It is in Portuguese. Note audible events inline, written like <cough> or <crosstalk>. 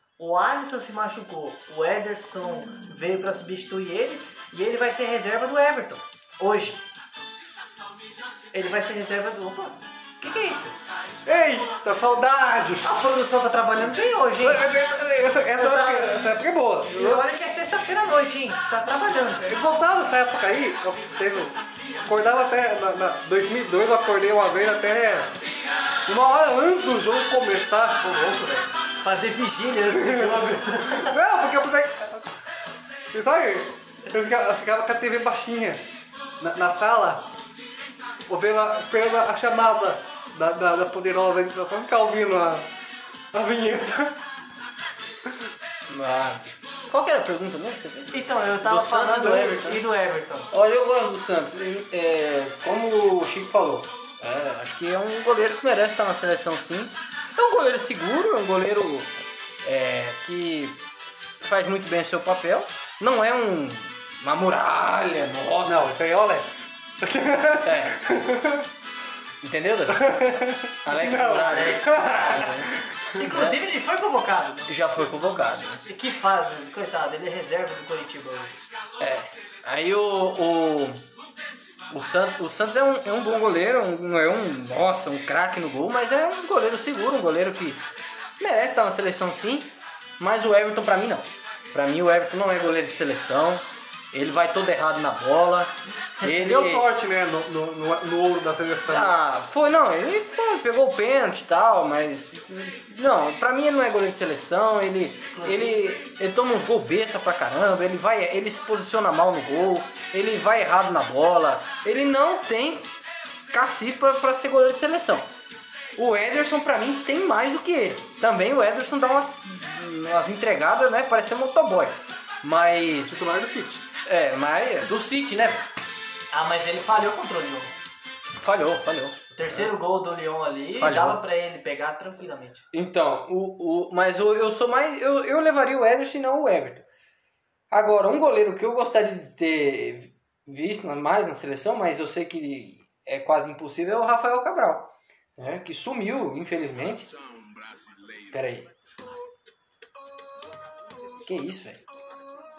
O Alisson se machucou, o Ederson veio pra substituir ele e ele vai ser reserva do Everton hoje. Ele vai ser reserva do. Opa! O que, que é isso? Eita, saudades! A produção tá trabalhando bem hoje, hein? Essa, essa, essa época é boa. E olha que é sexta-feira à noite, hein? Tá trabalhando. Eu gostava dessa época aí, eu teve, acordava até, na, na 2002 eu acordei uma vez até uma hora antes do jogo começar, tipo, louco, velho. Fazer vigília né? antes do jogo. Não, porque eu pensei. Sabe? Eu ficava, eu ficava com a TV baixinha na, na sala, ouvindo a, esperando a chamada da, da, da poderosa então entração, ficar tá ouvindo a, a vinheta. Ah. Qual que era a pergunta mesmo que você fez? Então, eu tava Do Santos falando e do Everton. e do Everton. Olha, eu gosto do Santos. E, é, como o Chico falou, é, acho que é um goleiro que merece estar na seleção sim. É um goleiro seguro, é um goleiro é, que faz muito bem o seu papel. Não é um, uma muralha, nossa. Não, isso aí é o Alex. É. <laughs> Entendeu, Davi? Alex Muralha. Inclusive, ele foi convocado. Já foi convocado. né? E Que faz, né? coitado, ele é reserva do Curitiba hoje. É. Aí o. o... O Santos, o Santos é, um, é um bom goleiro, um- não é um, nossa, um craque no gol, mas é um goleiro seguro, um goleiro que merece estar na seleção sim, mas o Everton pra mim não. Pra mim o Everton não é goleiro de seleção, ele vai todo errado na bola. Ele... é. Deu sorte, né, no, no, no- no ouro da seleção. Ah, foi, não, ele foi, pegou o pênalti e tal, mas. Não, pra mim ele não é goleiro de seleção, ele. Ele, ele toma uns gols besta pra caramba, ele vai. Ele se posiciona mal no gol, ele vai errado na bola, ele não tem cacife pra, pra ser goleiro de seleção. O Ederson, pra mim, tem mais do que ele. Também o Ederson dá umas, umas entregadas, né? Parece ser motoboy. Mas. Titular do City. É, mas. Do City, né? Ah, mas ele falhou contra o Lyon. Falhou, falhou. O terceiro gol do Lyon ali Falhou. dava pra ele pegar tranquilamente. Então, o, o, mas o- eu sou mais. Eu, eu levaria o Ederson e não o Everton. Agora, um goleiro que eu gostaria de ter visto na- mais na seleção, mas eu sei que é quase impossível, é o Rafael Cabral. Né, que sumiu, infelizmente. Peraí. Que isso, velho?